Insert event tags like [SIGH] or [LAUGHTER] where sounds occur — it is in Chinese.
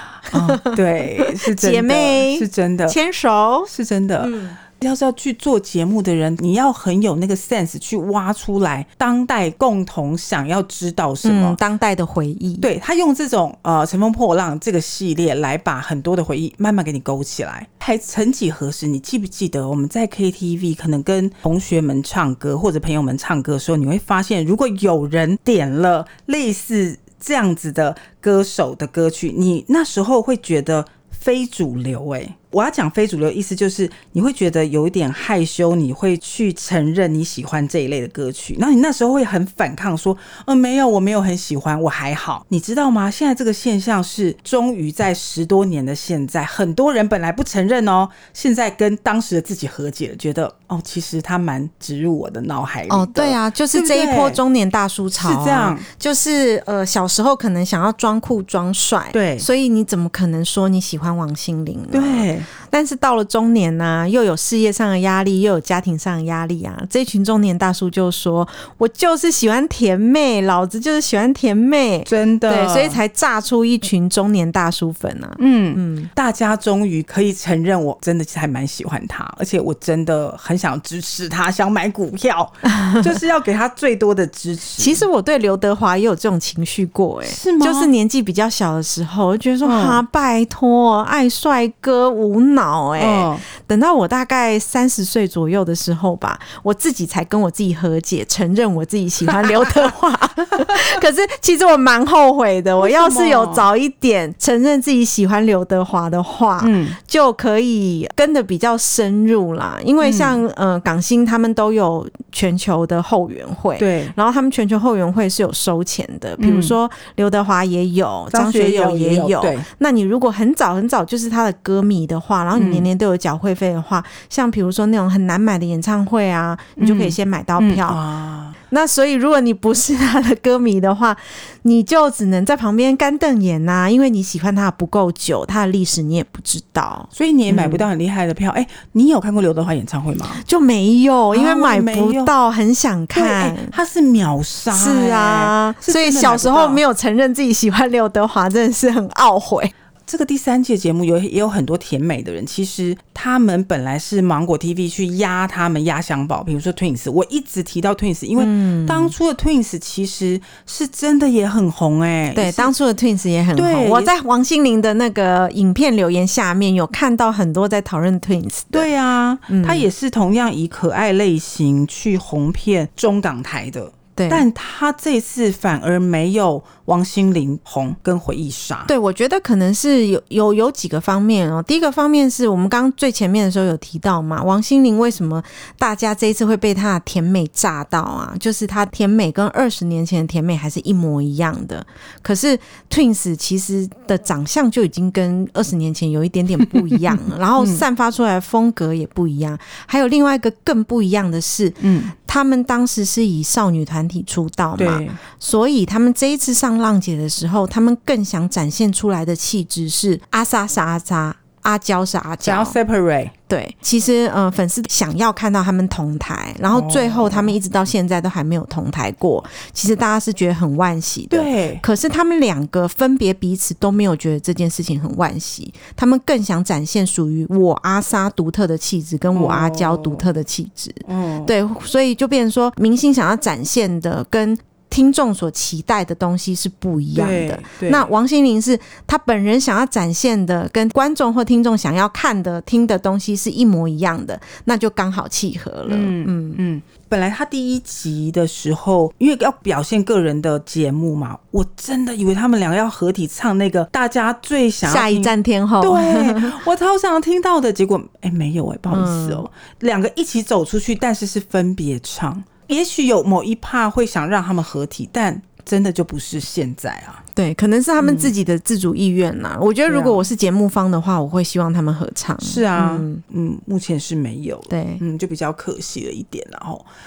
[LAUGHS] 啊对，是真的姐妹是真的，》 《牵手》？是真的。要是要去做节目的人，你要很有那个 sense 去挖出来当代共同想要知道什么。嗯，当代的回忆，，对他用这种呃《乘风破浪》这个系列来把很多的回忆慢慢给你勾起来。还曾几何时，你记不记得我们在 KTV 可能跟同学们唱歌或者朋友们唱歌的时候，你会发现，如果有人点了类似这样子的歌手的歌曲，你那时候会觉得非主流哎、我要讲非主流，意思就是你会觉得有一点害羞，你会去承认你喜欢这一类的歌曲，然后你那时候会很反抗，说：“呃，没有，我没有很喜欢，我还好。”你知道吗？现在这个现象是，终于在十多年的现在，很多人本来不承认哦，现在跟当时的自己和解了，觉得哦，其实他蛮植入我的脑海里的哦，对，啊，就是这一对不波对中年大叔潮、啊是这样，就是呃，小时候可能想要装酷装帅，对所以你怎么可能说你喜欢王心凌呢？，对，但是到了中年呢、又有事业上的压力，又有家庭上的压力啊，这群中年大叔就说：“我就是喜欢甜妹，老子就是喜欢甜妹。”真的，对，所以才炸出一群中年大叔粉啊！嗯嗯，大家终于可以承认，我真的还蛮喜欢他，而且我真的很想支持他，想买股 [LAUGHS] 票，就是要给他最多的支持。其实我对刘德华也有这种情绪过、欸，是吗就是年纪比较小的时候，我就觉得说，嗯哈、拜托，爱帅哥无脑、欸，哎、嗯等到我大概三十岁左右的时候吧，我自己才跟我自己和解，承认我自己喜欢刘德 [LAUGHS] 华。可是其实我蛮后悔的，我为什么要是有早一点承认自己喜欢刘德华的话，嗯，就可以跟的比较深入啦。因嗯为像、呃港星他们都有全球的后援会，对，然后他们全球后援会是有收钱的，比如嗯说刘德华也有，张学友也也有对那你如果很早很早就是他的歌迷的话，然后你嗯年年都有缴会费的话，像比如说那种很难买的演唱会啊，你就可以先买到票。啊，那所以如果你不是他的歌迷的话， [LAUGHS] 你就只能在旁边干瞪眼呐、因为你喜欢他不够久，他的历史你也不知道。所以你也买不到很厉害的票。嗯哎、你有看过刘德华演唱会吗？就没有，因为啊买没不有到，很想对，哎看。他是秒杀、是啊，哎所以小时候没。是真的买不到有承认自己喜欢刘德华，真的是很懊 [LAUGHS] 悔。这个第三届节目有也有很多甜美的人，其实他们本来是芒果 TV 去压他们压箱宝，比如说 Twins，我一直提到 Twins，因嗯为当初的 Twins 其实是真的也很红哎、对，是当初的 Twins 也很红。对我在王心凌的那个影片留言下面有看到很多在讨论 Twins 的。嗯对啊，他也是同样以可爱类型去红遍中港台的，对，但他这次反而没有王心凌红跟回忆杀，对，我觉得可能是有有有几个方面哦。第一个方面是我们刚刚最前面的时候有提到嘛，王心凌为什么大家这一次会被她的甜美炸到啊？就是她甜美跟二十年前的甜美还是一模一样的，可是 Twins 其实的长相就已经跟二十年前有一点点不一样了，然后散发出来的风格也不一样。还有另外一个更不一样的是，嗯，他们当时是以少女团体出道嘛，对，所以他们这一次上浪姐的时候，他们更想展现出来的气质是阿莎是阿莎，阿娇是阿想要娇。 separate，对，其实呃，粉丝想要看到他们同台，然后最后他们一直到现在都还没有同台过，其实大家是觉得很惋惜的。对，可是他们两个分别彼此都没有觉得这件事情很惋惜，他们更想展现属于我阿莎独特的气质，跟我阿哦娇独特的气质。嗯，对，所以就变成说，明星想要展现的跟听众所期待的东西是不一样的。对那王心凌是她本人想要展现的，跟观众或听众想要看的、听的东西是一模一样的，那就刚好契合了。嗯嗯，本来他第一集的时候，因为要表现个人的节目嘛，我真的以为他们两个要合体唱那个大家最想要下一 [LAUGHS] 听。站哦天后，对，我超想听到的结果，哎、没有哎、不好意思哦、嗯两、个一起走出去，但是是分别唱。也许有某一趴会想让他们合体，但真的就不是现在啊。对，可能是他们自己的自主意愿啦。我觉得如果我是节目方的话，我会希望他们合唱。是啊，嗯嗯目前是没有的，对嗯，就比较可惜了一点啦，然后